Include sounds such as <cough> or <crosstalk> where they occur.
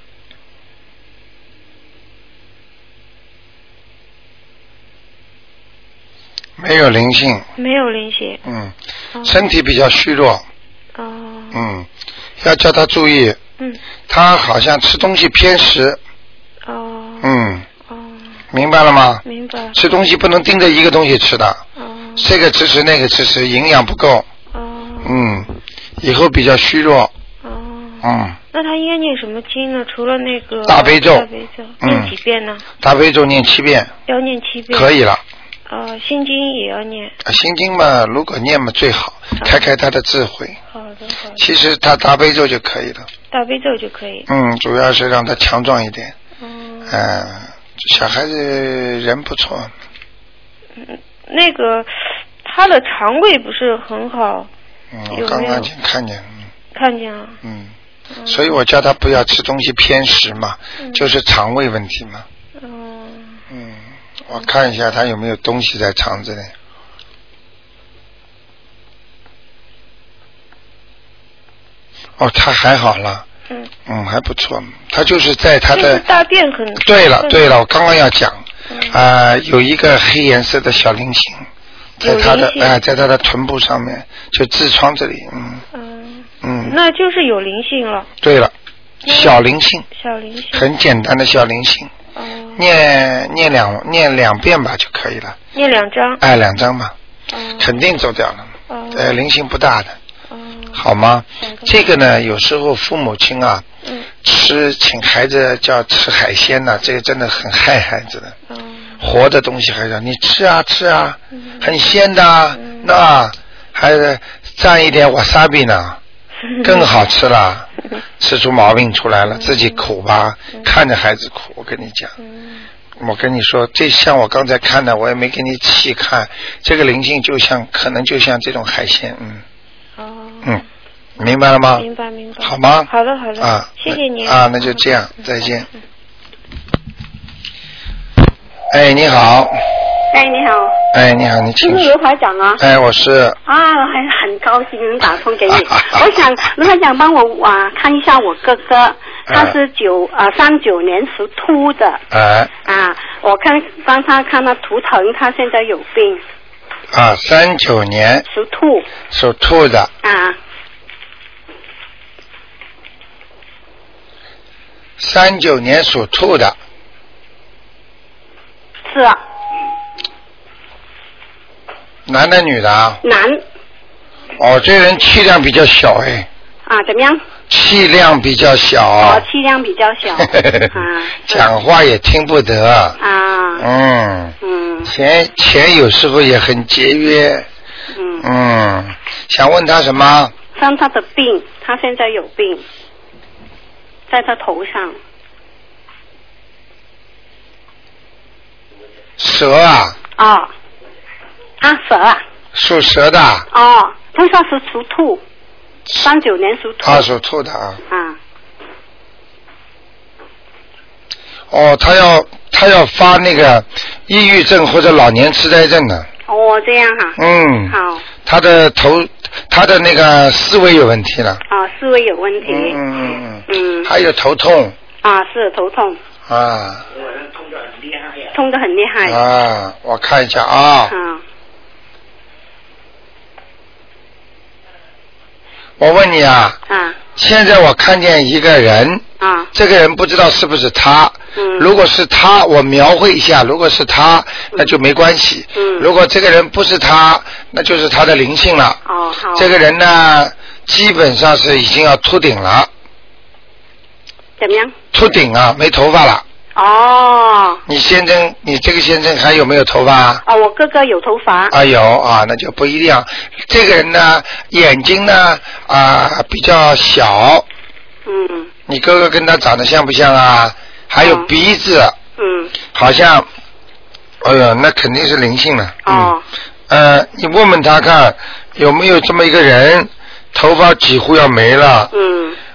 没有灵性，没有灵性。嗯，哦身体比较虚弱，哦，嗯，要叫他注意，嗯，他好像吃东西偏食，哦，嗯，哦，明白了吗？明白。吃东西不能盯着一个东西吃的，哦，这个吃吃那个吃吃，营养不够，哦，嗯，以后比较虚弱，哦，嗯，那他应该念什么经呢？除了那个大悲咒大悲咒嗯念几遍呢？嗯大悲咒念七遍要念七遍。可。以了，呃，心经也要念。心经嘛，如果念嘛最好，开开他的智慧。好的，好的，其实他大悲咒就可以了，大悲咒就可以。嗯，主要是让他强壮一点，嗯嗯、，小孩子人不错，嗯那个他的肠胃不是很好，嗯，有我刚没有刚已经看见了，看见啊了。嗯，嗯所以我叫他不要吃东西偏食嘛，就是肠胃问题嘛，嗯，嗯，我看一下他有没有东西在肠子里，哦，他还好了，嗯，嗯，还不错，他就是在他就是的，大便很。对了很对了，我刚刚要讲，嗯啊、有一个黑颜色的小菱形，在有他的菱形哎、在他的臀部上面，就痔疮这里，嗯嗯，嗯，那就是有灵性了，对了，小菱形，小灵性。很简单的小菱形，哦，念念两念两遍吧就可以了，念两张。哎，两张吧，哦肯定走掉了，哦呃，菱形不大的，哦，好吗好的？这个呢，有时候父母亲啊，嗯吃请孩子叫吃海鲜呐、这个真的很害孩子的。嗯活的东西还让你吃啊吃啊，很鲜的啊，那还蘸一点瓦萨比呢，更好吃了，吃出毛病出来了，自己苦吧，看着孩子苦，我跟你讲，嗯我跟你说，这像我刚才看的，我也没给你细看，这个灵性就像可能就像这种海鲜，嗯哦，嗯，明白了吗？明白明白。好吗？好的好的啊，谢谢您嗯啊，那就这样，再见。哎，你好。哎，你好，哎，你好，你是请不是说卢。台长啊？哎，我是。啊，还很高兴能打通给你我想卢台长帮我啊看一下我哥哥，他哎是九呃三九年属兔的哎啊，我看帮他看他图腾，他现在有病，啊，三九年属兔属兔的，啊，三九年属兔的，是啊男的女的啊？男哦，这人气量比较小哎，啊，怎么样？气量比较小 <laughs> 哦啊，，气量比较小啊讲话也听不得，啊，嗯，嗯钱钱有时候也很节约，嗯，嗯，想问他什么？像他的病，他现在有病，在他头上蛇啊，啊啊蛇啊。属蛇的啊，哦，菩萨是属兔，三九年属兔。啊，属兔的啊，啊哦，他要他要发那个抑郁症或者老年痴呆症的，哦，这样哈、嗯，好，他的头，他的那个思维有问题了。啊，思维有问题。嗯嗯嗯嗯。嗯还有头痛啊，是头痛，啊痛哎得很厉害。啊啊！我看一下啊，啊我问你啊，啊现在我看见一个人，啊这个人不知道是不是他。嗯如果是他，我描绘一下，如果是他，那就没关系。嗯如果这个人不是他，那就是他的灵性了。哦好这个人呢，基本上是已经要秃顶了，怎么样？秃顶了，没头发了。哦你先生，你这个先生还有没有头发啊？哦，我哥哥有头发，啊有啊，那就不一样。这个人呢，眼睛呢啊、比较小，嗯你哥哥跟他长得像不像啊？还有嗯鼻子，嗯好像，哎呦，那肯定是灵性了。哦嗯。呃，你问问他看有没有这么一个人，头发几乎要没了，嗯